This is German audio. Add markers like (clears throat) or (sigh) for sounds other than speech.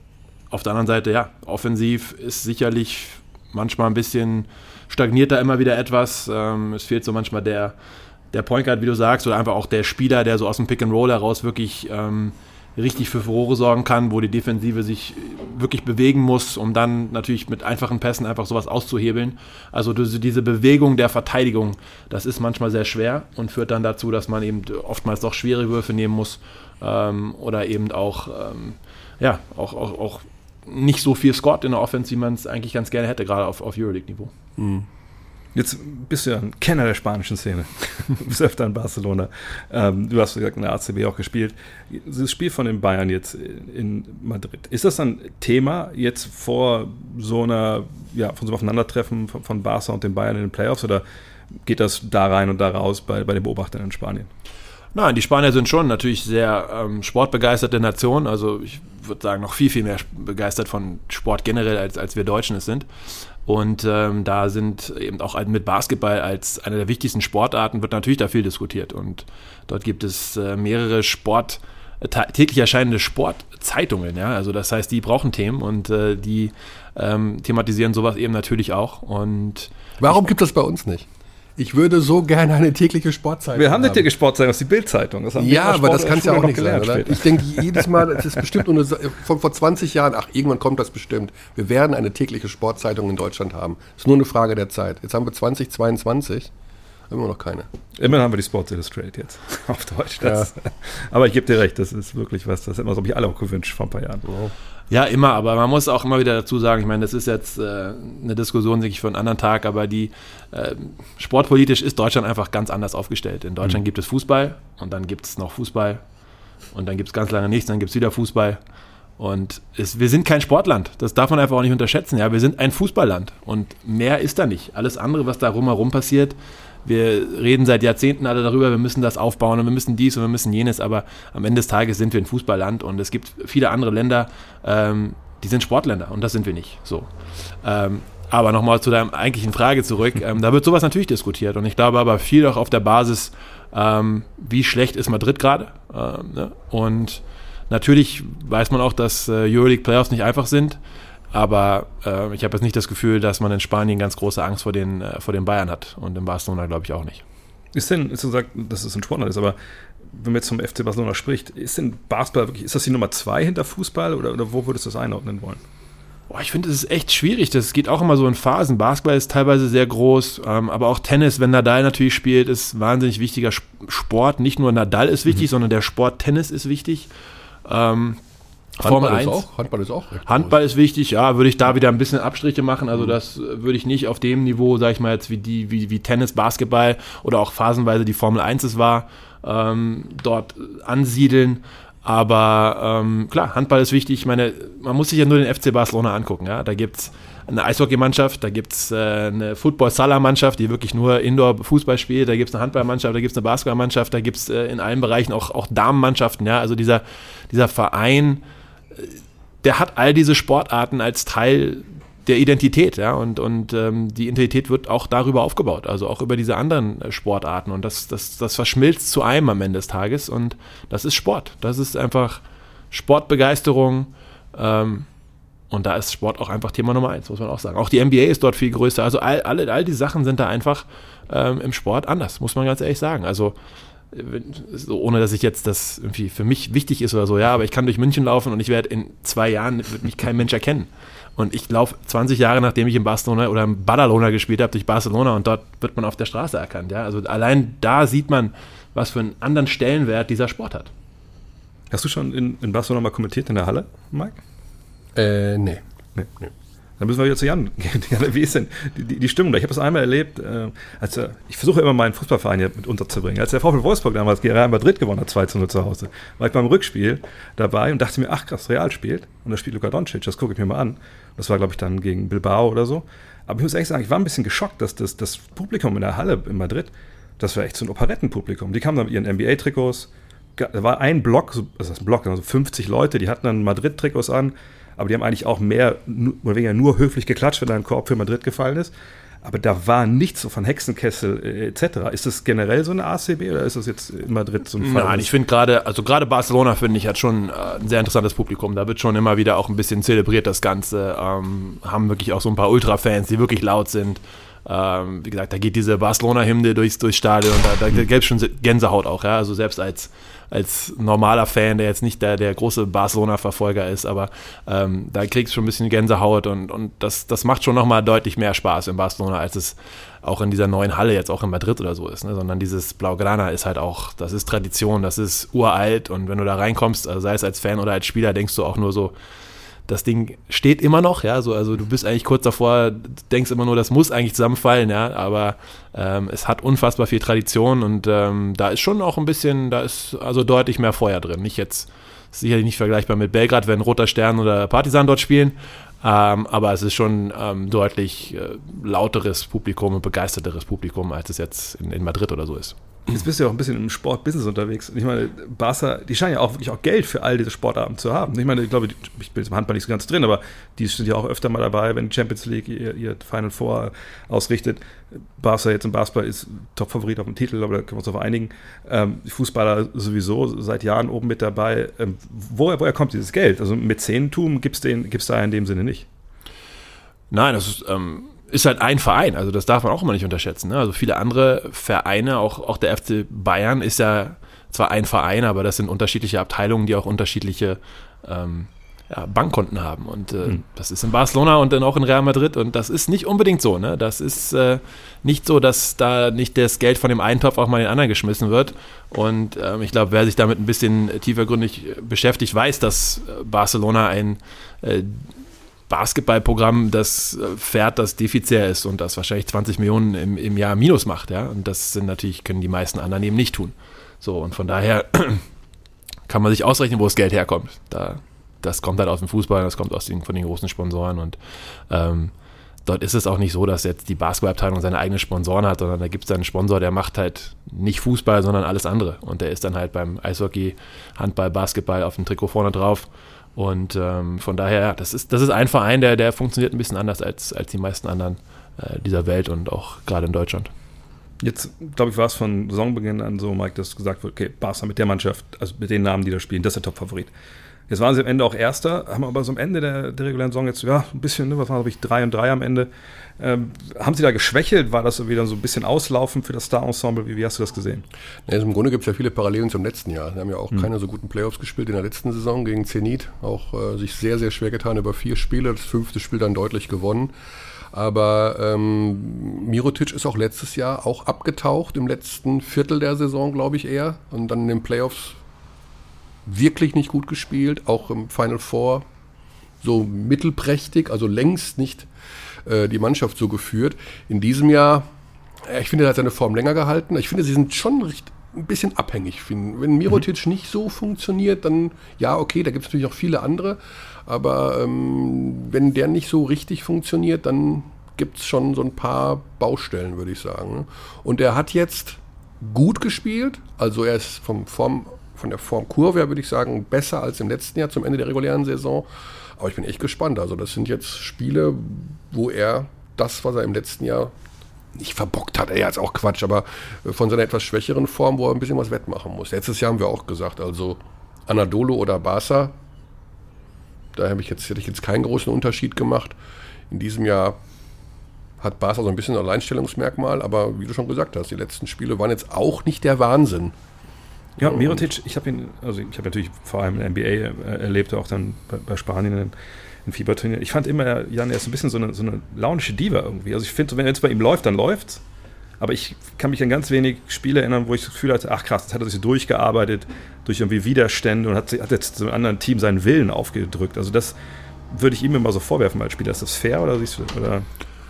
auf der anderen Seite, ja, offensiv ist sicherlich manchmal ein bisschen stagniert da immer wieder etwas. Ähm, es fehlt so manchmal der, der Point Guard, wie du sagst, oder einfach auch der Spieler, der so aus dem Pick and Roll heraus wirklich ähm, richtig für Furore sorgen kann, wo die Defensive sich wirklich bewegen muss, um dann natürlich mit einfachen Pässen einfach sowas auszuhebeln. Also diese Bewegung der Verteidigung, das ist manchmal sehr schwer und führt dann dazu, dass man eben oftmals doch schwere Würfe nehmen muss ähm, oder eben auch, ähm, ja, auch, auch, auch nicht so viel Scott in der Offense, wie man es eigentlich ganz gerne hätte, gerade auf, auf Euroleague-Niveau. Mhm. Jetzt bist du ja ein Kenner der spanischen Szene. (laughs) du bist öfter in Barcelona. Ähm, du hast gesagt, in der ACB auch gespielt. Das Spiel von den Bayern jetzt in Madrid. Ist das ein Thema jetzt vor so einer, ja, von so einem Aufeinandertreffen von, von Barca und den Bayern in den Playoffs oder geht das da rein und da raus bei, bei den Beobachtern in Spanien? Nein, die Spanier sind schon natürlich sehr ähm, sportbegeisterte Nation. Also ich würde sagen, noch viel, viel mehr begeistert von Sport generell, als, als wir Deutschen es sind. Und ähm, da sind eben auch mit Basketball als eine der wichtigsten Sportarten wird natürlich da viel diskutiert. Und dort gibt es äh, mehrere Sport, äh, täglich erscheinende Sportzeitungen. Ja? Also das heißt, die brauchen Themen und äh, die ähm, thematisieren sowas eben natürlich auch. Und Warum gibt es bei uns nicht? Ich würde so gerne eine tägliche Sportzeitung. Wir haben eine tägliche Sportzeitung, das ist die Bildzeitung. Ja, aber das kannst du ja auch nicht sein, oder? Ich denke (laughs) jedes Mal, es ist bestimmt nur eine, von vor 20 Jahren, ach, irgendwann kommt das bestimmt. Wir werden eine tägliche Sportzeitung in Deutschland haben. Es ist nur eine Frage der Zeit. Jetzt haben wir 2022. Immer noch keine. Immerhin haben wir die Sports Illustrated jetzt (laughs) auf Deutsch. Das. Ja. Aber ich gebe dir recht, das ist wirklich was, das hätten wir, glaube ich, alle auch gewünscht vor ein paar Jahren. Ja. Ja, immer, aber man muss auch immer wieder dazu sagen, ich meine, das ist jetzt äh, eine Diskussion, denke ich, für einen anderen Tag, aber die äh, sportpolitisch ist Deutschland einfach ganz anders aufgestellt. In Deutschland mhm. gibt es Fußball und dann gibt es noch Fußball und dann gibt es ganz lange nichts, dann gibt es wieder Fußball. Und es, wir sind kein Sportland, das darf man einfach auch nicht unterschätzen. Ja, wir sind ein Fußballland und mehr ist da nicht. Alles andere, was da rumherum passiert, wir reden seit Jahrzehnten alle darüber, wir müssen das aufbauen und wir müssen dies und wir müssen jenes, aber am Ende des Tages sind wir ein Fußballland und es gibt viele andere Länder, ähm, die sind Sportländer und das sind wir nicht. So. Ähm, aber nochmal zu deiner eigentlichen Frage zurück. (laughs) Ähm, da wird sowas natürlich diskutiert und ich glaube aber viel auch auf der Basis, ähm, wie schlecht ist Madrid gerade. Ähm, ne? Und natürlich weiß man auch, dass äh, Euroleague Playoffs nicht einfach sind. Aber äh, ich habe jetzt nicht das Gefühl, dass man in Spanien ganz große Angst vor den, äh, vor den Bayern hat. Und in Barcelona glaube ich auch nicht. Ist denn, ist gesagt, dass es ein Sportler ist, aber wenn man jetzt zum FC Barcelona spricht, ist denn Basketball wirklich, ist das die Nummer zwei hinter Fußball oder, oder wo würdest du das einordnen wollen? Boah, ich finde, es ist echt schwierig. Das geht auch immer so in Phasen. Basketball ist teilweise sehr groß, ähm, aber auch Tennis, wenn Nadal natürlich spielt, ist wahnsinnig wichtiger Sport. Nicht nur Nadal ist wichtig, mhm. sondern der Sport Tennis ist wichtig. Ähm, Formel Handball 1. Ist auch, Handball ist auch. Handball groß. ist wichtig, ja, würde ich da wieder ein bisschen Abstriche machen. Also, mhm. das würde ich nicht auf dem Niveau, sag ich mal, jetzt wie, die, wie, wie Tennis, Basketball oder auch phasenweise die Formel 1 es war, ähm, dort ansiedeln. Aber ähm, klar, Handball ist wichtig. Ich meine, man muss sich ja nur den FC Barcelona angucken. Ja? Da gibt es eine Eishockeymannschaft, da gibt es äh, eine Football-Sala-Mannschaft, die wirklich nur Indoor-Fußball spielt, da gibt es eine Handballmannschaft, da gibt es eine Basketballmannschaft, da gibt es äh, in allen Bereichen auch, auch Damenmannschaften. Ja? Also dieser, dieser Verein der hat all diese Sportarten als Teil der Identität, ja, und, und ähm, die Identität wird auch darüber aufgebaut, also auch über diese anderen äh, Sportarten und das, das, das verschmilzt zu einem am Ende des Tages und das ist Sport. Das ist einfach Sportbegeisterung. Ähm, und da ist Sport auch einfach Thema Nummer eins, muss man auch sagen. Auch die NBA ist dort viel größer. Also all, all, all die Sachen sind da einfach ähm, im Sport anders, muss man ganz ehrlich sagen. Also so, ohne dass ich jetzt das irgendwie für mich wichtig ist oder so, ja, aber ich kann durch München laufen und ich werde in zwei Jahren, wird mich kein Mensch erkennen. Und ich laufe 20 Jahre, nachdem ich in Barcelona oder in Badalona gespielt habe, durch Barcelona und dort wird man auf der Straße erkannt. Ja? Also allein da sieht man, was für einen anderen Stellenwert dieser Sport hat. Hast du schon in, in Barcelona mal kommentiert in der Halle, Mike? Äh, nee. nee. nee. Dann müssen wir wieder zu Jan. (laughs) Jan wie ist denn die, die, die Stimmung? Ich habe das einmal erlebt, äh, als äh, ich versuche immer meinen Fußballverein hier mit unterzubringen. Als der VfL Wolfsburg damals gegen Real Madrid gewonnen hat, 2 zu 0 zu Hause, war ich beim Rückspiel dabei und dachte mir, ach krass, Real spielt. Und da spielt Luka Doncic, das gucke ich mir mal an. Das war, glaube ich, dann gegen Bilbao oder so. Aber ich muss ehrlich sagen, ich war ein bisschen geschockt, dass das, das Publikum in der Halle in Madrid, das war echt so ein Operettenpublikum. Die kamen dann mit ihren NBA-Trikots. Da war ein Block, also ein Block, also 50 Leute, die hatten dann Madrid-Trikots an aber die haben eigentlich auch mehr oder weniger nur höflich geklatscht, wenn ein Korb für Madrid gefallen ist. Aber da war nichts so von Hexenkessel äh, etc. Ist das generell so eine ACB oder ist das jetzt in Madrid so ein Fall? Nein, ich finde gerade, also gerade Barcelona finde ich hat schon äh, ein sehr interessantes Publikum. Da wird schon immer wieder auch ein bisschen zelebriert das Ganze. Ähm, haben wirklich auch so ein paar Ultra-Fans, die wirklich laut sind. Ähm, wie gesagt, da geht diese Barcelona-Hymne durchs, durchs Stadion und da, da gäbe es schon Gänsehaut auch, ja. Also selbst als als normaler Fan, der jetzt nicht der, der große Barcelona-Verfolger ist, aber ähm, da kriegst du schon ein bisschen Gänsehaut und, und das, das macht schon nochmal deutlich mehr Spaß in Barcelona, als es auch in dieser neuen Halle jetzt auch in Madrid oder so ist, ne? sondern dieses Blaugrana ist halt auch, das ist Tradition, das ist uralt und wenn du da reinkommst, also sei es als Fan oder als Spieler, denkst du auch nur so, das Ding steht immer noch, ja, so, also du bist eigentlich kurz davor, denkst immer nur, das muss eigentlich zusammenfallen, ja, aber ähm, es hat unfassbar viel Tradition und ähm, da ist schon auch ein bisschen, da ist also deutlich mehr Feuer drin. Nicht jetzt, sicherlich nicht vergleichbar mit Belgrad, wenn Roter Stern oder Partisan dort spielen, ähm, aber es ist schon ähm, deutlich äh, lauteres Publikum und begeisterteres Publikum, als es jetzt in, in Madrid oder so ist. Jetzt bist du ja auch ein bisschen im Sportbusiness unterwegs. Ich meine, Barca, die scheinen ja auch wirklich auch Geld für all diese Sportarten zu haben. Ich meine, ich glaube, ich bin jetzt im Handball nicht so ganz drin, aber die sind ja auch öfter mal dabei, wenn die Champions League ihr, ihr Final Four ausrichtet. Barca jetzt im Basketball ist Top-Favorit auf dem Titel, aber da können wir uns auf einigen. Ähm, Fußballer sowieso seit Jahren oben mit dabei. Ähm, woher, woher kommt dieses Geld? Also Mäzenentum gibt es da in dem Sinne nicht. Nein, das ist, ähm, ist halt ein Verein, also das darf man auch immer nicht unterschätzen. Ne? Also viele andere Vereine, auch, auch der FC Bayern ist ja zwar ein Verein, aber das sind unterschiedliche Abteilungen, die auch unterschiedliche ähm, ja, Bankkonten haben. Und äh, hm. das ist in Barcelona und dann auch in Real Madrid. Und das ist nicht unbedingt so. Ne? Das ist äh, nicht so, dass da nicht das Geld von dem einen Topf auch mal in den anderen geschmissen wird. Und ähm, ich glaube, wer sich damit ein bisschen tiefergründig beschäftigt, weiß, dass Barcelona ein äh, Basketballprogramm, das äh, fährt, das defizitär ist und das wahrscheinlich 20 Millionen im, im Jahr Minus macht, ja. Und das sind natürlich, können die meisten anderen eben nicht tun. So, und von daher (clears throat) kann man sich ausrechnen, wo das Geld herkommt. Da, das kommt halt aus dem Fußball, das kommt aus den, von den großen Sponsoren und ähm, dort ist es auch nicht so, dass jetzt die Basketballabteilung seine eigenen Sponsoren hat, sondern da gibt es einen Sponsor, der macht halt nicht Fußball, sondern alles andere. Und der ist dann halt beim Eishockey, Handball, Basketball auf dem Trikot vorne drauf und ähm, von daher, das ist, das ist ein Verein, der, der funktioniert ein bisschen anders als, als die meisten anderen äh, dieser Welt und auch gerade in Deutschland. Jetzt, glaube ich, war es von Saisonbeginn an so, Mike, dass gesagt wird, okay, Barca mit der Mannschaft, also mit den Namen, die da spielen, das ist der Top-Favorit. Jetzt waren sie am Ende auch Erster, haben aber so am Ende der, der regulären Saison jetzt, ja, ein bisschen, ne, was war, glaube ich, 3 und 3 am Ende. Ähm, haben sie da geschwächelt? War das wieder so ein bisschen Auslaufen für das Star-Ensemble? Wie, wie, hast du das gesehen? Also Im Grunde gibt es ja viele Parallelen zum letzten Jahr. Sie haben ja auch hm. keine so guten Playoffs gespielt in der letzten Saison gegen Zenit. Auch äh, sich sehr, sehr schwer getan über vier Spiele. Das fünfte Spiel dann deutlich gewonnen. Aber ähm, Mirotic ist auch letztes Jahr auch abgetaucht, im letzten Viertel der Saison, glaube ich eher. Und dann in den Playoffs wirklich nicht gut gespielt, auch im Final Four so mittelprächtig, also längst nicht äh, die Mannschaft so geführt. In diesem Jahr, äh, ich finde, er hat seine Form länger gehalten. Ich finde, sie sind schon recht, ein bisschen abhängig. Finden. Wenn Mirotic mhm. nicht so funktioniert, dann ja, okay, da gibt es natürlich auch viele andere. Aber ähm, wenn der nicht so richtig funktioniert, dann gibt es schon so ein paar Baustellen, würde ich sagen. Und er hat jetzt gut gespielt. Also er ist vom Form von der Formkurve her, würde ich sagen, besser als im letzten Jahr zum Ende der regulären Saison. Aber ich bin echt gespannt. Also das sind jetzt Spiele, wo er das, was er im letzten Jahr nicht verbockt hat, er jetzt auch Quatsch, aber von seiner etwas schwächeren Form, wo er ein bisschen was wettmachen muss. Letztes Jahr haben wir auch gesagt, also Anadolu oder Barca, da habe ich jetzt, hätte ich jetzt keinen großen Unterschied gemacht. In diesem Jahr hat Barca so ein bisschen ein Alleinstellungsmerkmal, aber wie du schon gesagt hast, die letzten Spiele waren jetzt auch nicht der Wahnsinn. Ja, Mirotic, ich habe ihn, also ich habe natürlich vor allem in der NBA äh, erlebt, auch dann bei, bei Spanien in, in Fieberturnier. Ich fand immer, Jan, er ist ein bisschen so eine, so eine launische Diva irgendwie. Also ich finde, wenn es bei ihm läuft, dann läuft's. Aber ich kann mich an ganz wenig Spiele erinnern, wo ich das Gefühl hatte, ach krass, jetzt hat er sich durchgearbeitet durch irgendwie Widerstände und hat, hat jetzt zu einem anderen Team seinen Willen aufgedrückt. Also das würde ich ihm immer so vorwerfen als Spieler. Ist das fair oder siehst du, oder?